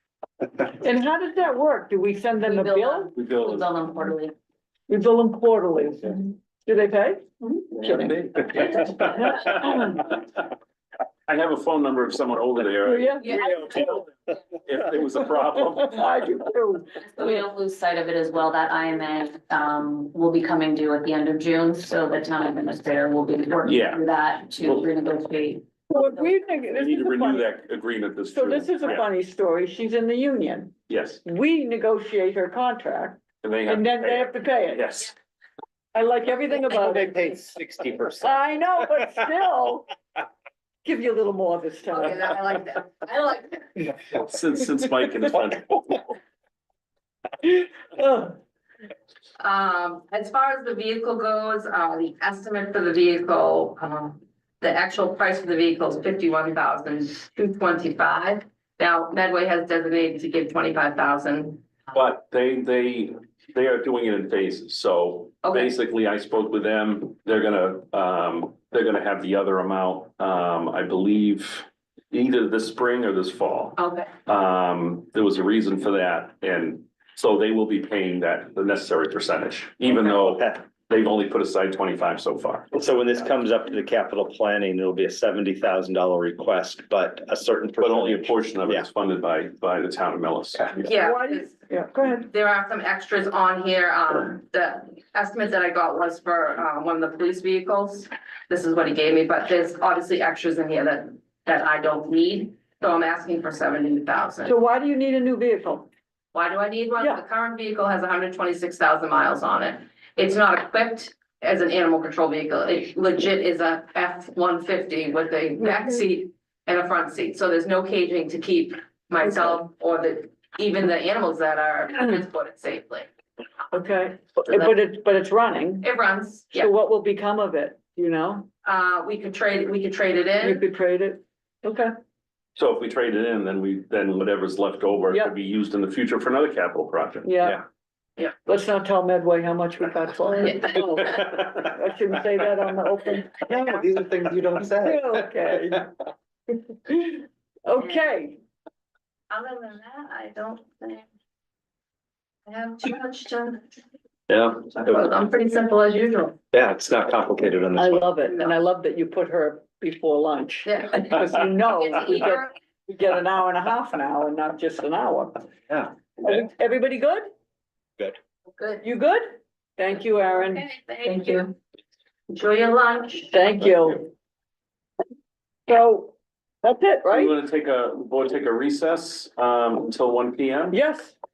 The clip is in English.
And how does that work? Do we send them We a bill bill? them. We We'll build. bill them quarterly. We bill them quarterly. Mm-hmm. Do they pay? Kidding. I have a phone number of someone over Do there. you? Yeah. If there was a problem. I do too. So we don't lose sight of it as well, that IMA um will be coming due at the end of June, so the town administrator will be working Yeah. through that to Well- renegotiate. So if we think, They this need is to a renew funny, that agreement this. so this June. is a Yeah. funny story. She's in the union. Yes, We negotiate her contract and they have. and to then pay they it. have to pay it. Yes, I like everything about They it. paid sixty percent. I know, but still, give you a little more this time. I like that. I like that. since, since Mike and his friend. Ugh. Um, as far as the vehicle goes, uh, the estimate for the vehicle, um, the actual price for the vehicle is fifty-one thousand two twenty-five. Now, Medway has designated to give twenty-five thousand. But they, they, they are doing it in phases, so Okay. basically I spoke with them, they're gonna, um, they're gonna have the other amount, um, I believe. Either this spring or this fall, Okay. um, there was a reason for that, and so they will be paying that, the necessary percentage. Even though they've only put aside twenty-five so far, So when this comes up to the capital planning, it'll be a seventy thousand dollar request, but a certain. but only a percentage- portion of it is funded by, by the town of Millis. Yeah, Why do you- Yeah, go ahead. there are some extras on here. Um, the estimate that I got was for, uh, one of the police vehicles. This is what he gave me, but there's obviously extras in here that, that I don't need, so I'm asking for seventy thousand. So why do you need a new vehicle? Why do I need one? Yeah. The current vehicle has hundred twenty-six thousand miles on it. It's not equipped as an animal control vehicle. It legit is a F one fifty with a back seat and a front seat, so there's no caging to keep myself or the, even the animals that are transported safely. Okay, but it's, but it's running. It runs, So yeah. what will become of it, you know? Uh, we could trade, we could trade it You in. could trade it. Okay, So if we trade it in, then we, then whatever's left over Yep. could be used in the future for another capital project. Yeah. Yeah. let's not tell Medway how much we got for it. No, Yeah. I shouldn't say that on the open. No, these are things you don't say. Okay. Okay, Other than that, I don't think I have too much to, Yeah, I'm pretty simple as usual. yeah, it's not complicated on I this one. love it. And I love that you put her before lunch. Yeah. Cause you know, It's we get, either- we get an hour and a half now and not just an hour. Yeah. Every- Everybody good? Good. You good? Thank you, Aaron. Okay, Thank you. Enjoy your lunch. Thank you. So, that's it, We right? want to take a, we'll take a recess um until one P M. Yes,